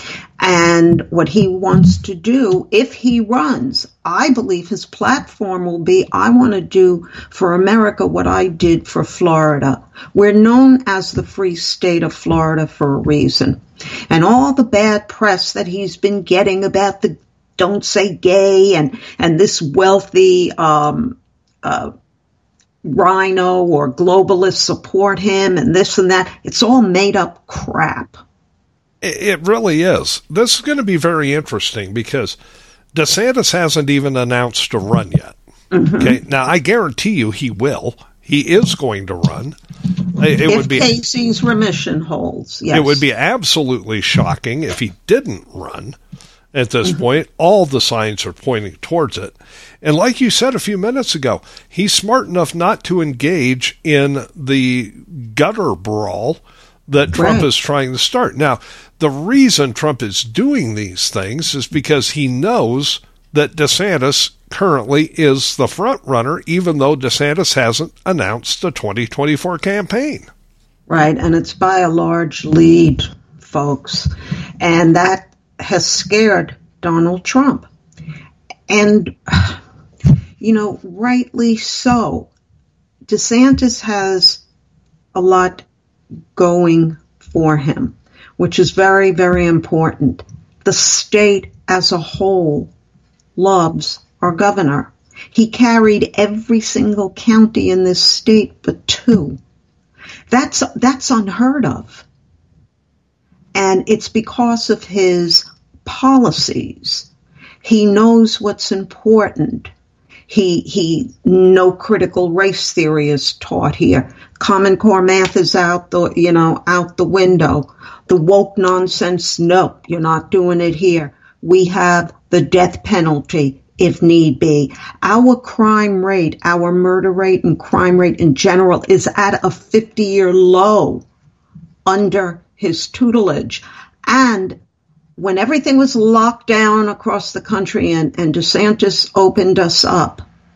And what he wants to do, if he runs, I believe his platform will be I want to do for America what I did for Florida. We're known as the free state of Florida for a reason. And all the bad press that he's been getting about the don't say gay and and this wealthy um, uh, RINO or globalist support him and this and that. It's all made up crap. It really is. This is going to be very interesting because DeSantis hasn't even announced a run yet. Mm-hmm. Okay, now I guarantee you he will. He is going to run. It, it would be Casey's remission holds. Yes. It would be absolutely shocking if he didn't run at this mm-hmm. point. All the signs are pointing towards it. And like you said a few minutes ago, he's smart enough not to engage in the gutter brawl that Trump right. is trying to start. Now, the reason Trump is doing these things is because he knows that DeSantis currently is the front runner, even though DeSantis hasn't announced the 2024 campaign. Right, and it's by a large lead, folks. And that has scared Donald Trump. And, you know, rightly so. DeSantis has a lot going for him, which is very, very important. The state as a whole loves our governor. He carried every single county in this state but two. That's, that's unheard of. And it's because of his policies. He knows what's important. He, he, no critical race theory is taught here. Common Core math is out the, you know, out the window. The woke nonsense, no, you're not doing it here. We have the death penalty if need be. Our crime rate, our murder rate and crime rate in general is at a 50 year low under his tutelage. And when everything was locked down across the country and, and DeSantis opened us up,